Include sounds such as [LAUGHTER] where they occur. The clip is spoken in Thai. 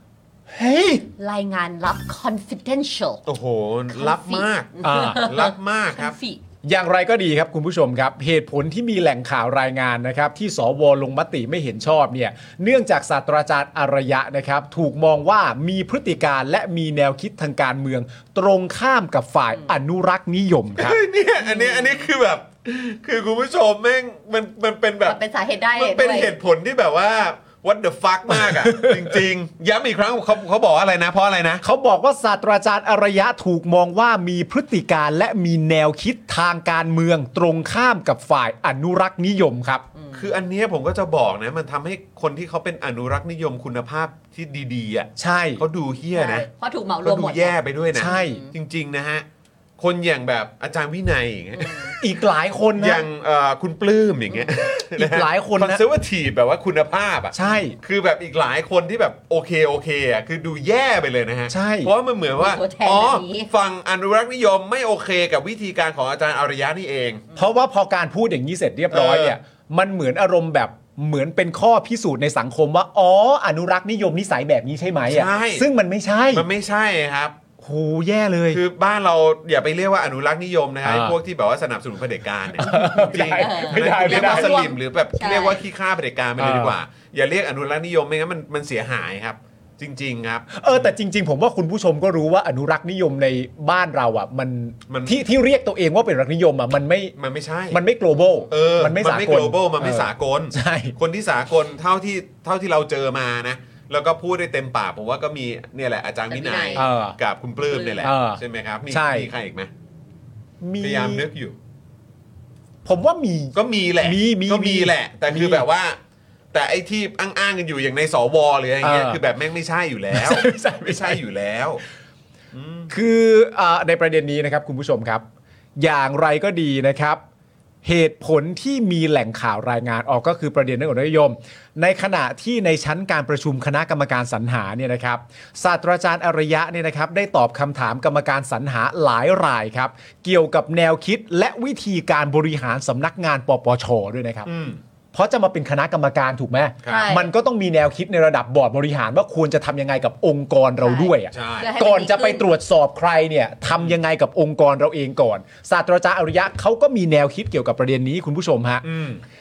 เฮ้ย รายงานลับ confidential โอ้โหลับมาก อ่า ลับมากครับ Confi- อย่างไรก็ดีครับคุณผู้ชมครับ เหตุผลที่มีแหล่งข่าวรายงานนะครับ ที่สวลงมติไม่เห็นชอบเนี่ยเนื่องจากศาสตราจารย์อารยะนะครับ ถูกมองว่ามีพฤติการและมีแนวคิดทางการเมือง ตรงข้ามกับฝ่ายอนุรักษ์นิยมครับ เฮ้ยเนี่ยอันเนี้ยอันนี้คือแบบ คือคุณผู้ชมแม่งมันมันเป็นแบบ เป็นสาเหตุได้ มันเป็น ด้วย เหตุผลที่แบบว่า what the fuck [LAUGHS] มากอ่ะ จริง ๆ ย้ำอีกครั้งเขาเขาบอกว่าอะไรนะ เพราะอะไรนะ เขาบอกว่าศาสตราจารย์อารยะถูกมองว่ามีพฤติการและมีแนวคิดทางการเมือง ตรงข้ามกับฝ่ายอนุรักษ์นิยมครับ คืออันเนี้ยผมก็จะบอกนะ มันทำให้คนที่เขาเป็นอนุรักษ์นิยมคุณภาพที่ดีๆอ่ะ ใช่ เขาดูเฮี้ยนะ เพราะถูกเหมาร เขา วม ดู หมด แย่ไปด้วยนะ ใช่ จริง ๆ นะฮะ คนอย่างแบบอาจารย์วินัยอย่างเงี้ย อีกหลายคน อ นะ ย่างเอ่อคุณปลื้มอย่างเงี้ย อีกหลายคนนะ คอนเซอร์วทีแบบว่าคุณภาพอ่ะ ใช่ คือแบบอีกหลายคนที่แบบโอเคโอเคอ่ะคือดูแย่ไปเลยนะฮะ ใช่ เพราะว่ามันเหมือนว่า ตัวแทน อ๋อ แบบนี้ ฝั่งอนุรักษ์นิยมไม่โอเคกับวิธีการของอาจารย์อารยะนี่เอง เพราะว่าพอการพูดอย่างนี้เสร็จเรียบร้อยเนี่ย มันเหมือนอารมณ์แบบเหมือนเป็นข้อพิสูจน์ในสังคมว่า อ๋อ อนุรักษ์นิยมนิสัยแบบนี้ใช่ไหมอ่ะ ใช่ ซึ่งมันไม่ใช่ มันไม่ใช่ครับ หูแย่เลย คือบ้านเราอย่าไปเรียกว่าอนุรักษ์นิยมนะฮะ อ่า ไอ้พวกที่แบบว่าสนับสนุนเผด็จการเนี่ยจริง ไม่ได้ไม่ได้ เรียกว่าสลิมหรือแบบ ใช่ เรียกว่าขี้ข้าเผด็จการไปเลยดีกว่า อย่าเรียกอนุรักษ์นิยมไม่งั้นมันมันเสียหายครับ จริง ๆ ครับ เออแต่จริง ๆ ผมว่าคุณผู้ชมก็รู้ว่าอนุรักษ์นิยมในบ้านเราอ่ะ มัน มัน ที่ที่เรียกตัวเองว่าเป็นอนุรักษ์นิยมอ่ะมันไม่ มันไม่ใช่ มันไม่ global เออ มันไม่สากล global มันไม่สากล ใช่ คนที่สากลเท่าที่เท่าที่เราเจอมานะ แล้วก็พูดได้เต็มปากผมว่าก็มีเนี่ยแหละอาจารย์วินัย เออ กับคุณปลื้มเนี่ยแหละ เออ ใช่ไหมครับมี ใช่ มีใครอีกไหม มี พยายามนึกอยู่ ผมว่ามี ก็มีแหละ มีมี ก็มีแหละ แต่คือ มี แบบว่า แต่ไอ้ที่อ้างๆกันอยู่อย่างในสวหรืออะไรเงี้ย เออ คือแบบแม่งไม่ใช่อยู่แล้ว ไม่ใช่ไม่ ไม่ ใช่ ใช่อยู่แล้ว คือเออในประเด็นนี้นะครับคุณผู้ชมครับ อย่างไรก็ดีนะครับ เหตุผลที่มีแหล่งข่าวรายงานออกก็คือประเด็นเรื่องของนโยม ในขณะที่ในชั้นการประชุมคณะกรรมการสรรหาเนี่ยนะครับศาสตราจารย์อารยะเนี่ยนะครับได้ตอบคำถามกรรมการสรรหาหลายรายครับ เกี่ยวกับแนวคิดและวิธีการบริหารสำนักงานปปชด้วยนะครับ อืม เพราะจะมาเป็นคณะกรรมการถูกไหม ครับ ใช่ มันก็ต้องมีแนวคิดในระดับบอร์ดบริหารว่าควรจะทำยังไงกับองค์กรเราด้วยอะ ใช่ เพื่ให้มั ก่อนจะไป ดีขึ้ ตรวจสอบใครเนี่ยทำยังไงกับองค์กรเราเองก่อนศาสตราจารย์อริยะเขาก็มีแนวคิดเกี่ยวกับประเด็นนี้คุณผู้ชมฮะ อืม